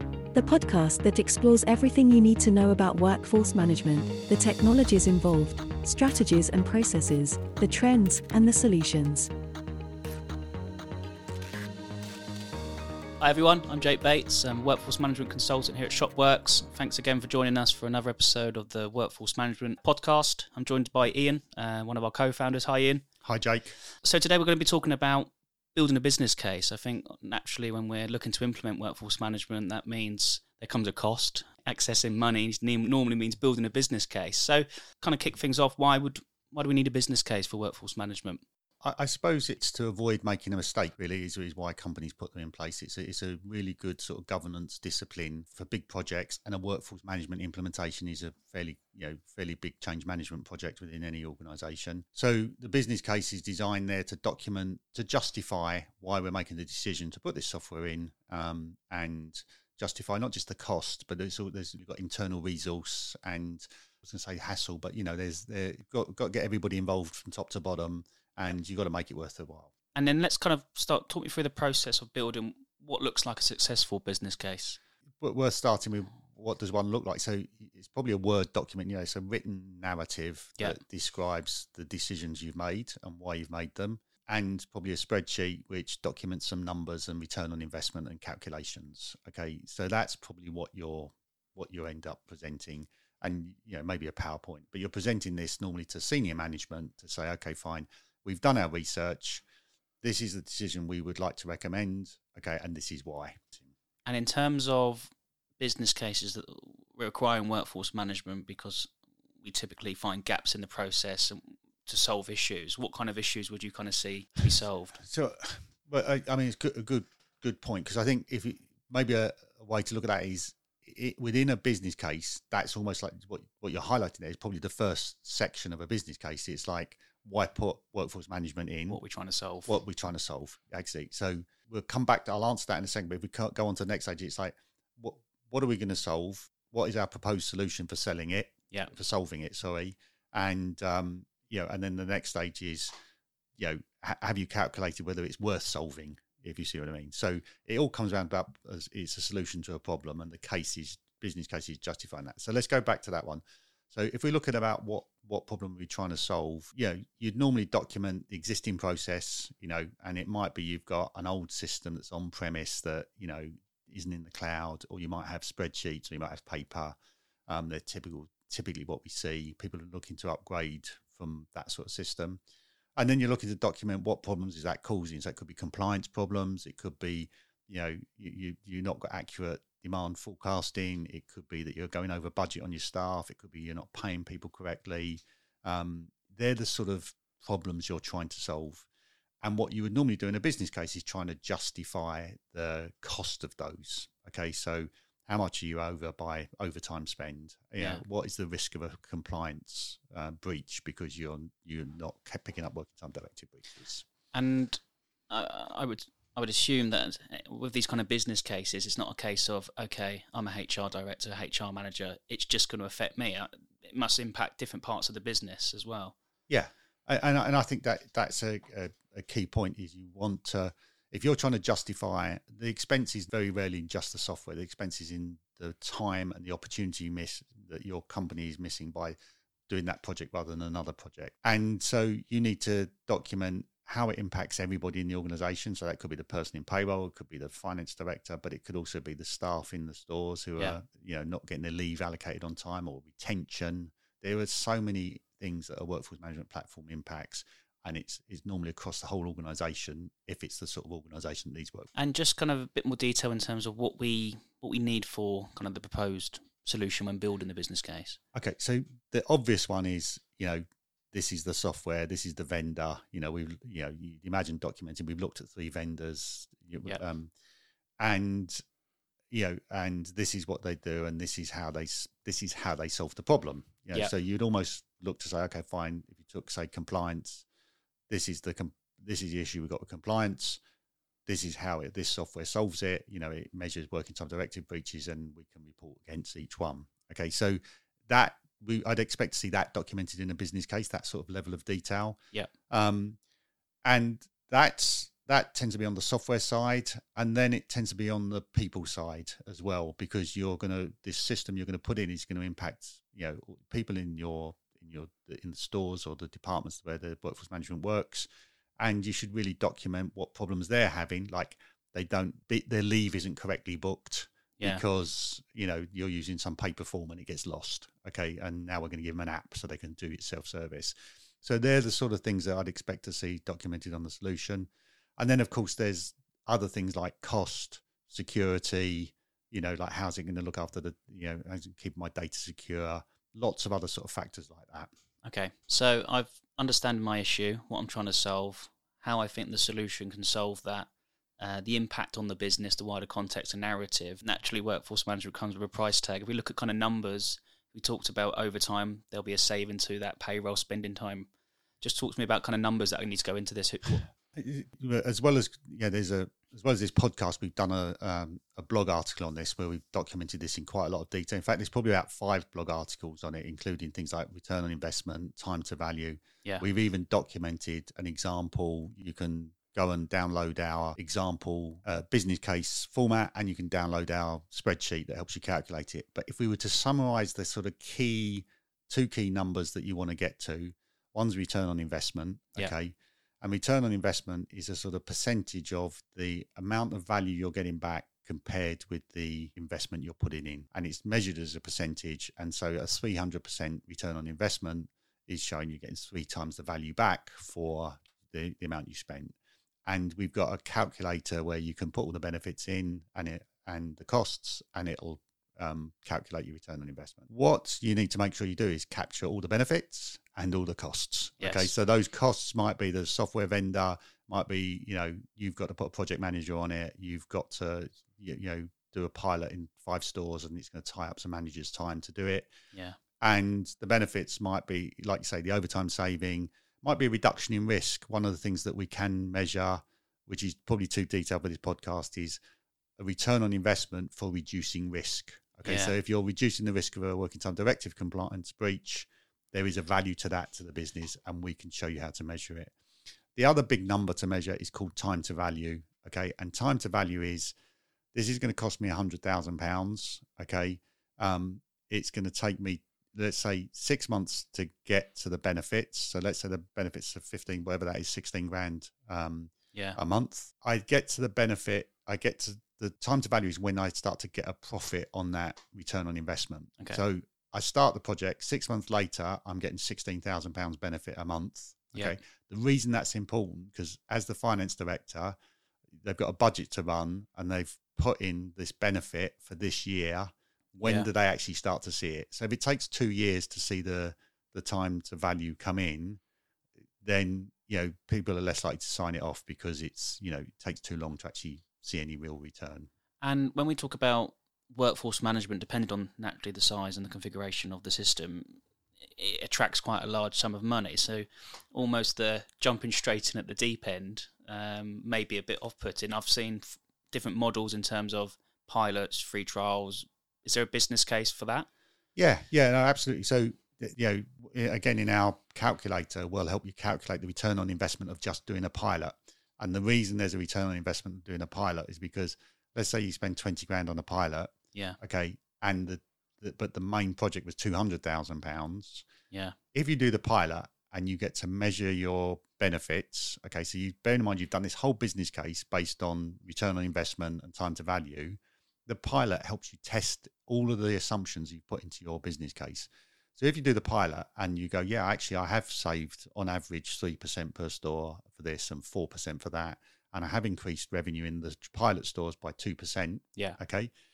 The podcast that explores everything you need to know about workforce management, the technologies involved, strategies and processes, the trends, and the solutions. Hi everyone, I'm Jake Bates, I'm Workforce Management Consultant here at Shopworks. Thanks again for joining us for another episode of the Workforce Management Podcast. I'm joined by Ian, uh, one of our co-founders. Hi Ian. Hi Jake. So today we're going to be talking about building a business case. I think naturally when we're looking to implement workforce management, that means there comes a cost. Accessing money normally means building a business case. So kind of kick things off, why would why do we need a business case for workforce management? I, suppose it's to avoid making a mistake. Really, is, is why companies put them in place. It's a, it's a really good sort of governance discipline for big projects, and a workforce management implementation is a fairly you know fairly big change management project within any organisation. So the business case is designed there to document to justify why we're making the decision to put this software in, um, and justify not just the cost, but there's, there's you've got internal resource and I was going to say hassle, but you know, there's there got got to get everybody involved from top to bottom and you've got to make it worth the while. And then let's kind of start talk me through the process of building what looks like a successful business case. But we're starting with what does one look like? So it's probably a word document, you know, it's a written narrative that describes the decisions you've made and why you've made them, and probably a spreadsheet which documents some numbers and return on investment and calculations. Okay, so that's probably what you're what you end up presenting, and you know maybe a PowerPoint, but you're presenting this normally to senior management to say, okay, fine, we've done our research. This is the decision we would like to recommend. Okay, and this is why. And in terms of business cases that requiring workforce management, because we typically find gaps in the process to solve issues, what kind of issues would you kind of see be solved? So, but I, I mean, it's a good good point because I think if it, maybe a, a, way to look at that is it, within a business case, that's almost like what what you're highlighting there is probably the first section of a business case. It's like why put workforce management in? What we're trying to solve. What we're trying to solve. Exactly. so we'll come back. To, I'll answer that in a second. But if we can't go on to the next stage, it's like what what are we going to solve? What is our proposed solution for selling it? Yeah, for solving it. Sorry, and um, you know, and then the next stage is, you know, ha- have you calculated whether it's worth solving? If you see what I mean. So it all comes around about as it's a solution to a problem, and the case is business case is justifying that. So let's go back to that one. So if we look at about what what problem we're trying to solve, you know, you'd normally document the existing process, you know, and it might be you've got an old system that's on premise that you know isn't in the cloud, or you might have spreadsheets, or you might have paper. Um, they're typical, typically what we see. People are looking to upgrade from that sort of system, and then you're looking to document what problems is that causing. So it could be compliance problems, it could be you know you, you you're not got accurate demand forecasting. It could be that you're going over budget on your staff. It could be you're not paying people correctly. Um, they're the sort of problems you're trying to solve. And what you would normally do in a business case is trying to justify the cost of those. Okay, so how much are you over by overtime spend? You yeah. Know, what is the risk of a compliance uh, breach because you're you're not picking up working time directive breaches? And uh, I would I would assume that eh, with these kind of business cases, it's not a case of okay, I'm a HR director, HR manager. It's just going to affect me. Uh, it must impact different parts of the business as well. Yeah, and and I think that that's a, a, a key point. Is you want to if you're trying to justify the expenses, very rarely in just the software. The expenses in the time and the opportunity you miss that your company is missing by doing that project rather than another project. And so you need to document how it impacts everybody in the organization. So that could be the person in payroll, it could be the finance director, but it could also be the staff in the stores who yeah. are, you know, not getting their leave allocated on time or retention. There are so many things that a workforce management platform impacts. And it's, it's normally across the whole organisation if it's the sort of organisation that needs work. And just kind of a bit more detail in terms of what we what we need for kind of the proposed solution when building the business case. Okay, so the obvious one is you know this is the software, this is the vendor. You know, we've you know you imagine documenting. We've looked at three vendors, yep. um, and you know, and this is what they do, and this is how they this is how they solve the problem. You know, yep. so you'd almost look to say, okay, fine. If you took say compliance, this is the com- this is the issue we've got with compliance. This is how it, this software solves it. You know, it measures working time directive breaches, and we can report against each one. Okay, so that we I'd expect to see that documented in a business case, that sort of level of detail. Yeah. Um, and that's that tends to be on the software side and then it tends to be on the people side as well because you're going to this system you're going to put in is going to impact you know people in your in your in the stores or the departments where the workforce management works and you should really document what problems they're having like they don't their leave isn't correctly booked yeah. because you know you're using some paper form and it gets lost okay and now we're going to give them an app so they can do it self-service so they're the sort of things that i'd expect to see documented on the solution and then, of course, there's other things like cost, security, you know, like how's it going to look after the, you know, keep my data secure, lots of other sort of factors like that. Okay. So I've understand my issue, what I'm trying to solve, how I think the solution can solve that, uh, the impact on the business, the wider context and narrative. Naturally, workforce management comes with a price tag. If we look at kind of numbers, we talked about over time, there'll be a saving to that payroll spending time. Just talk to me about kind of numbers that I need to go into this. as well as yeah, there's a as well as this podcast, we've done a um, a blog article on this where we've documented this in quite a lot of detail. In fact, there's probably about five blog articles on it, including things like return on investment, time to value. Yeah, we've even documented an example. You can go and download our example uh, business case format, and you can download our spreadsheet that helps you calculate it. But if we were to summarize the sort of key two key numbers that you want to get to, one's return on investment. Okay. Yeah and return on investment is a sort of percentage of the amount of value you're getting back compared with the investment you're putting in. And it's measured as a percentage. And so a 300% return on investment is showing you're getting three times the value back for the, the amount you spent. And we've got a calculator where you can put all the benefits in and it and the costs, and it'll um, calculate your return on investment. What you need to make sure you do is capture all the benefits and all the costs. Yes. Okay, so those costs might be the software vendor, might be you know you've got to put a project manager on it, you've got to you, you know do a pilot in five stores, and it's going to tie up some managers' time to do it. Yeah, and the benefits might be like you say the overtime saving might be a reduction in risk. One of the things that we can measure, which is probably too detailed for this podcast, is a return on investment for reducing risk. Okay, yeah. so if you're reducing the risk of a working time directive compliance breach, there is a value to that to the business, and we can show you how to measure it. The other big number to measure is called time to value. Okay, and time to value is this is going to cost me a hundred thousand pounds. Okay, um, it's going to take me let's say six months to get to the benefits. So let's say the benefits of fifteen, whatever that is, sixteen grand. Um, yeah, a month. I get to the benefit. I get to the time to value is when I start to get a profit on that return on investment. Okay. So I start the project six months later, I'm getting sixteen thousand pounds benefit a month. Okay. Yep. The reason that's important because as the finance director, they've got a budget to run and they've put in this benefit for this year. When yeah. do they actually start to see it? So if it takes two years to see the the time to value come in, then you know people are less likely to sign it off because it's you know it takes too long to actually see any real return. And when we talk about workforce management, depending on naturally the size and the configuration of the system, it attracts quite a large sum of money. So almost the jumping straight in at the deep end um, may be a bit off-putting. I've seen f- different models in terms of pilots, free trials. Is there a business case for that? Yeah, yeah, no, absolutely. So you know, again, in our calculator, we'll help you calculate the return on investment of just doing a pilot. And the reason there's a return on investment doing a pilot is because let's say you spend 20 grand on a pilot. Yeah. Okay. And the, the but the main project was 200,000 pounds. Yeah. If you do the pilot and you get to measure your benefits, okay, so you bear in mind you've done this whole business case based on return on investment and time to value. The pilot helps you test all of the assumptions you've put into your business case. So if you do the pilot and you go, yeah, actually, I have saved on average 3% per store for this and 4% for that, and I have increased revenue in the pilot stores by 2%. Yeah. Okay.